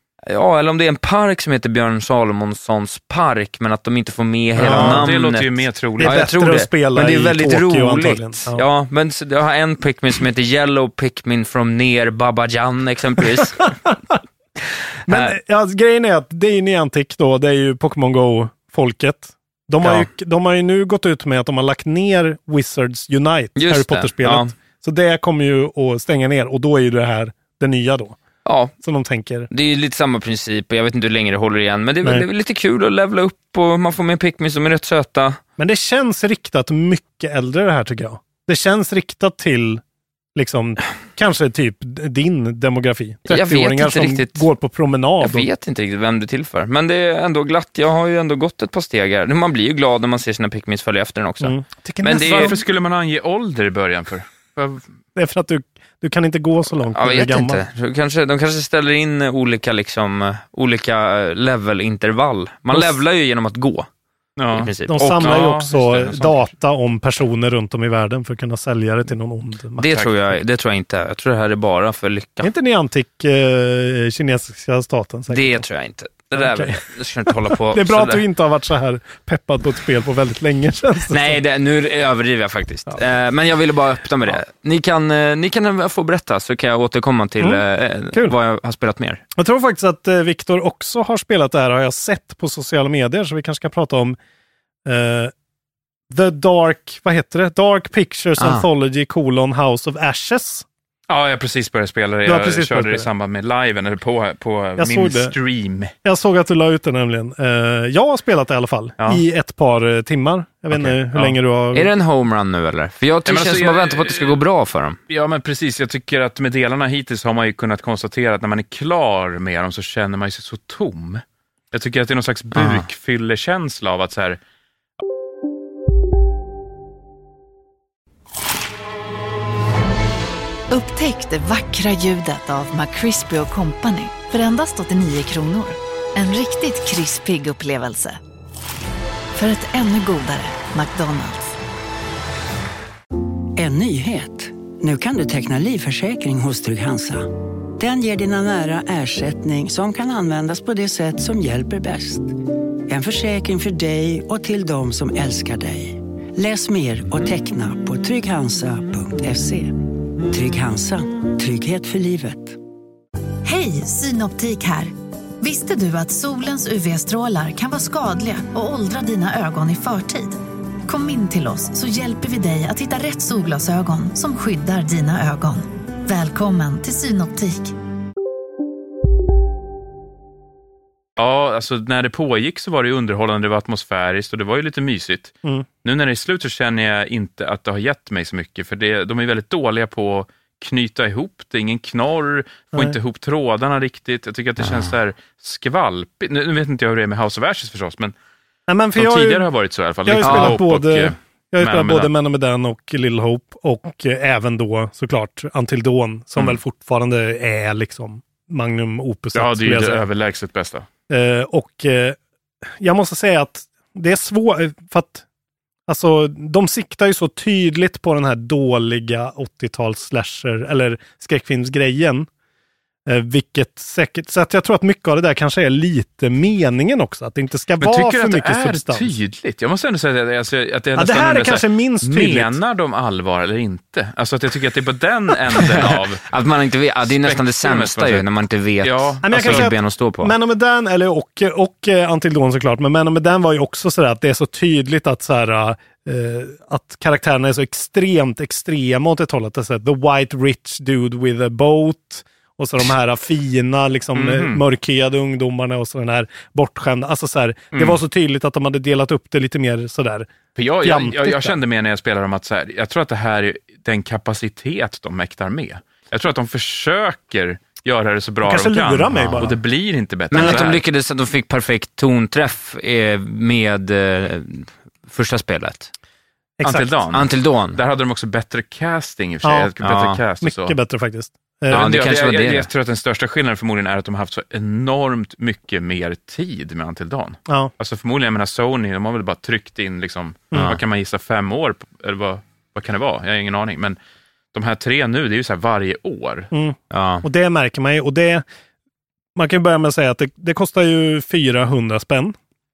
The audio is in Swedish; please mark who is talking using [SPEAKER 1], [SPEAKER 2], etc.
[SPEAKER 1] Ja, eller om det är en park som heter Björn Salomonsons park, men att de inte får med hela
[SPEAKER 2] Ja,
[SPEAKER 1] namnet.
[SPEAKER 3] Det låter ju mer
[SPEAKER 2] Det
[SPEAKER 3] troligt.
[SPEAKER 2] är
[SPEAKER 1] Ja, jag
[SPEAKER 2] bättre
[SPEAKER 1] tror
[SPEAKER 2] att
[SPEAKER 1] det.
[SPEAKER 2] spela
[SPEAKER 1] men det är
[SPEAKER 2] i
[SPEAKER 1] väldigt
[SPEAKER 2] Tokyo antagligen.
[SPEAKER 1] roligt.
[SPEAKER 2] Ja.
[SPEAKER 1] Ja. men så, jag har en Pikmin som heter Yellow Pikmin from near Babajan exempelvis. Eh,
[SPEAKER 2] Men ja, alltså, grejen är att det är ju Niantic då, det är ju Pokémon Go-folket. De, har
[SPEAKER 1] Ja.
[SPEAKER 2] ju- de har ju nu gått ut med att de har lagt ner Wizards Unite,
[SPEAKER 1] Just
[SPEAKER 2] Harry
[SPEAKER 1] det,
[SPEAKER 2] Potter-spelet.
[SPEAKER 1] ja.
[SPEAKER 2] Så det kommer ju att stänga ner och då är ju det här det nya då.
[SPEAKER 1] Ja,
[SPEAKER 2] Som de tänker.
[SPEAKER 1] det är ju lite samma princip och jag vet inte hur länge det håller igen, men det är, väl,
[SPEAKER 2] Nej.
[SPEAKER 1] det är väl lite kul att levla upp och man får med Pikmin som är rätt söta.
[SPEAKER 2] Men det känns riktat mycket äldre det här tycker jag. Det känns riktat till, liksom, kanske typ din demografi.
[SPEAKER 1] Jag vet
[SPEAKER 2] 30-åringar
[SPEAKER 1] inte
[SPEAKER 2] som
[SPEAKER 1] riktigt.
[SPEAKER 2] går på promenad.
[SPEAKER 1] Jag vet inte riktigt vem du tillför, men det är ändå glatt. Jag har ju ändå gått ett par steg här. Man blir ju glad när man ser sina Pikmins följa efter den också.
[SPEAKER 2] Och, mm. Tycker
[SPEAKER 1] Men
[SPEAKER 2] men
[SPEAKER 1] det
[SPEAKER 2] det,
[SPEAKER 1] är-
[SPEAKER 3] Varför skulle man ange ålder i början för? Vad-
[SPEAKER 2] är för att du, du kan inte gå så långt
[SPEAKER 1] Jag
[SPEAKER 2] när du är
[SPEAKER 1] vet
[SPEAKER 2] gammal.
[SPEAKER 1] inte. De kanske, de kanske ställer in eh, olika, liksom, eh, olika eh, levelintervall. Man
[SPEAKER 2] De-
[SPEAKER 1] levlar ju genom att gå i
[SPEAKER 3] Ja.
[SPEAKER 1] princip.
[SPEAKER 2] De
[SPEAKER 1] Och
[SPEAKER 2] samlar ju
[SPEAKER 3] ja,
[SPEAKER 2] också
[SPEAKER 3] just det, en sån
[SPEAKER 2] data om personer runt om i världen för att kunna sälja det till någon ond makt.
[SPEAKER 1] det, tror jag, det tror jag inte. Jag tror det här är bara för lycka.
[SPEAKER 2] Är inte Niantic eh, kinesiska staten? Säkert?
[SPEAKER 1] Det tror jag inte. Det där
[SPEAKER 2] Okej.
[SPEAKER 1] det ska du inte hålla på
[SPEAKER 2] Det är bra att
[SPEAKER 1] sådär.
[SPEAKER 2] du inte har varit så här peppad på ett spel på väldigt länge känns det
[SPEAKER 1] Nej, det, nu överdriver jag faktiskt. Eh, Men jag ville bara öppna med det. Ni kan, eh, ni kan få berätta, så kan jag återkomma till eh,
[SPEAKER 2] Mm. Kul.
[SPEAKER 1] vad jag har spelat mer.
[SPEAKER 2] Jag tror faktiskt att eh, Viktor också har spelat det här, har jag sett på sociala medier, så vi kanske kan prata om eh, The Dark, vad heter det? Dark Pictures
[SPEAKER 1] Ah.
[SPEAKER 2] Anthology colon House of Ashes.
[SPEAKER 3] Ja, jag har precis börjat spela det.
[SPEAKER 2] Du har
[SPEAKER 3] Jag
[SPEAKER 2] precis
[SPEAKER 3] körde
[SPEAKER 2] börjat
[SPEAKER 3] det i
[SPEAKER 2] spela.
[SPEAKER 3] samband med liven, eller på, på
[SPEAKER 2] Jag såg
[SPEAKER 3] min
[SPEAKER 2] det.
[SPEAKER 3] stream.
[SPEAKER 2] Jag såg att du la ut det nämligen. Eh, jag har spelat det i alla fall,
[SPEAKER 3] Ja.
[SPEAKER 2] i ett par eh, timmar. Jag vet
[SPEAKER 3] Okej,
[SPEAKER 2] inte hur
[SPEAKER 3] ja.
[SPEAKER 2] länge du har...
[SPEAKER 1] Är det en homerun nu eller? För jag tycker
[SPEAKER 3] men
[SPEAKER 1] det känns
[SPEAKER 3] alltså,
[SPEAKER 1] som att
[SPEAKER 3] jag-
[SPEAKER 1] vänta på att det ska gå bra för dem.
[SPEAKER 3] Ja, men precis. Jag tycker att med delarna hittills har man ju kunnat konstatera att när man är klar med dem så känner man ju sig så tom. Jag tycker att det är någon slags
[SPEAKER 2] Ah.
[SPEAKER 3] bukfyllekänsla av att så här,
[SPEAKER 4] Upptäck det vackra ljudet av McCrispy Company för endast 89 kronor. En riktigt krispig upplevelse. För ett ännu godare McDonalds.
[SPEAKER 5] En nyhet. Nu kan du teckna livförsäkring hos Trygg-Hansa. Den ger dina nära ersättning som kan användas på det sätt som hjälper bäst. En försäkring för dig och till de som älskar dig. Läs mer och teckna på trygghansa.se. Trygg-Hansa. Trygghet för livet.
[SPEAKER 4] Hej, Synoptik här. Visste du att solens UV-strålar kan vara skadliga och åldra dina ögon i förtid? Kom in till oss så hjälper vi dig att hitta rätt solglasögon som skyddar dina ögon. Välkommen till Synoptik.
[SPEAKER 3] ja, alltså när det pågick så var det ju underhållande, det var atmosfäriskt och det var ju lite mysigt.
[SPEAKER 2] Mm.
[SPEAKER 3] Nu när det är slut så känner jag inte att det har gett mig så mycket, för det, de är väldigt dåliga på att knyta ihop det, ingen knorr, får
[SPEAKER 2] Nej. Ah.
[SPEAKER 3] inte ihop trådarna riktigt. Jag tycker att det känns så här skvalpigt. Nu, nu vet inte jag hur det är med House of Ashes förstås, men
[SPEAKER 2] Nej, men för
[SPEAKER 3] de
[SPEAKER 2] jag, har ju-
[SPEAKER 3] tidigare har varit så i alla fall.
[SPEAKER 2] jag har ju
[SPEAKER 3] Little
[SPEAKER 2] spelat
[SPEAKER 3] Hope
[SPEAKER 2] både-
[SPEAKER 3] eh,
[SPEAKER 2] Jag har ju
[SPEAKER 3] Man
[SPEAKER 2] spelat
[SPEAKER 3] of
[SPEAKER 2] både Man of Medan och Little Hope och eh, även då såklart Until Dawn som väl fortfarande är liksom Magnum Opus.
[SPEAKER 3] Mm. Ja, det är
[SPEAKER 2] skulle
[SPEAKER 3] ju
[SPEAKER 2] jag
[SPEAKER 3] det
[SPEAKER 2] säga.
[SPEAKER 3] överlägset bästa.
[SPEAKER 2] Eh, och eh, jag måste säga att det är svårt, för att alltså, de siktar ju så tydligt på den här dåliga 80-tals slasher eller skräckfilmsgrejen. Eh, vilket säkert, så att jag tror att mycket av det där kanske är lite meningen också, att det inte ska
[SPEAKER 3] Men
[SPEAKER 2] vara
[SPEAKER 3] tycker du
[SPEAKER 2] för
[SPEAKER 3] att det
[SPEAKER 2] mycket
[SPEAKER 3] är
[SPEAKER 2] substans.
[SPEAKER 3] tydligt? Jag måste ändå säga att, jag- alltså, att jag
[SPEAKER 2] Ja, det
[SPEAKER 3] nästan
[SPEAKER 2] här är
[SPEAKER 3] undrar så
[SPEAKER 2] kanske minst tydligt.
[SPEAKER 3] Menar de allvar eller inte? Alltså att jag tycker att det är på den änden av...
[SPEAKER 1] Att man inte vet, ja, det är nästan det
[SPEAKER 3] Spektrumet,
[SPEAKER 1] sämsta
[SPEAKER 3] man
[SPEAKER 1] ju,
[SPEAKER 3] säger.
[SPEAKER 1] när man inte vet
[SPEAKER 3] Ja, alltså, Nej,
[SPEAKER 2] men jag kan
[SPEAKER 1] vilket
[SPEAKER 2] säga att-
[SPEAKER 1] Alltså, ben att stå på.
[SPEAKER 2] Man of Medan, eller och, och eh, Until Dawn såklart, men Man of Medan var ju också sådär att det är så tydligt att så här, eh, att karaktärerna är så extremt extrema åt ett håll. Att det är så här, the white rich dude with a boat. Och så de här fina, liksom,
[SPEAKER 1] Mhm.
[SPEAKER 2] mm. mörkhyade ungdomarna och så den här bortskämda. Alltså så här,
[SPEAKER 1] Mm.
[SPEAKER 2] Det var så tydligt att de hade delat upp det lite mer sådär.
[SPEAKER 3] För jag, jag, jag,
[SPEAKER 2] Fjantigt, va?
[SPEAKER 3] jag kände mer när jag spelade om att så här, jag tror att det här är den kapacitet de mäktar med. Jag tror att de försöker göra det så bra
[SPEAKER 2] De kanske
[SPEAKER 3] de kan.
[SPEAKER 2] lurar mig bara.
[SPEAKER 3] Och det blir inte bättre
[SPEAKER 1] Men
[SPEAKER 3] än
[SPEAKER 1] att
[SPEAKER 3] så
[SPEAKER 1] de
[SPEAKER 3] här.
[SPEAKER 1] lyckades, att de fick perfekt tonträff eh, med eh, första spelet.
[SPEAKER 3] Until Dawn.
[SPEAKER 1] Until Dawn.
[SPEAKER 3] Där hade de också bättre casting i och för sig.
[SPEAKER 2] Ja.
[SPEAKER 3] Ett bättre
[SPEAKER 1] Ja.
[SPEAKER 3] cast och så.
[SPEAKER 2] Mycket bättre faktiskt. Eh,
[SPEAKER 1] Ja, det
[SPEAKER 3] jag-
[SPEAKER 1] kanske
[SPEAKER 3] jag,
[SPEAKER 1] var det.
[SPEAKER 3] Jag, jag tror att den största skillnaden förmodligen är att de har haft så enormt mycket mer tid med Until Dawn.
[SPEAKER 2] ja.
[SPEAKER 3] Alltså förmodligen, jag menar Sony, de har väl bara tryckt in, liksom, vad kan man gissa, fem år? på- Eller vad, vad kan det vara? Jag har ingen aning. Men de här tre nu, det är ju så här varje år.
[SPEAKER 1] Ja.
[SPEAKER 2] Och det märker man ju. Och det, man kan ju börja med att säga att det, det kostar ju 400 spänn.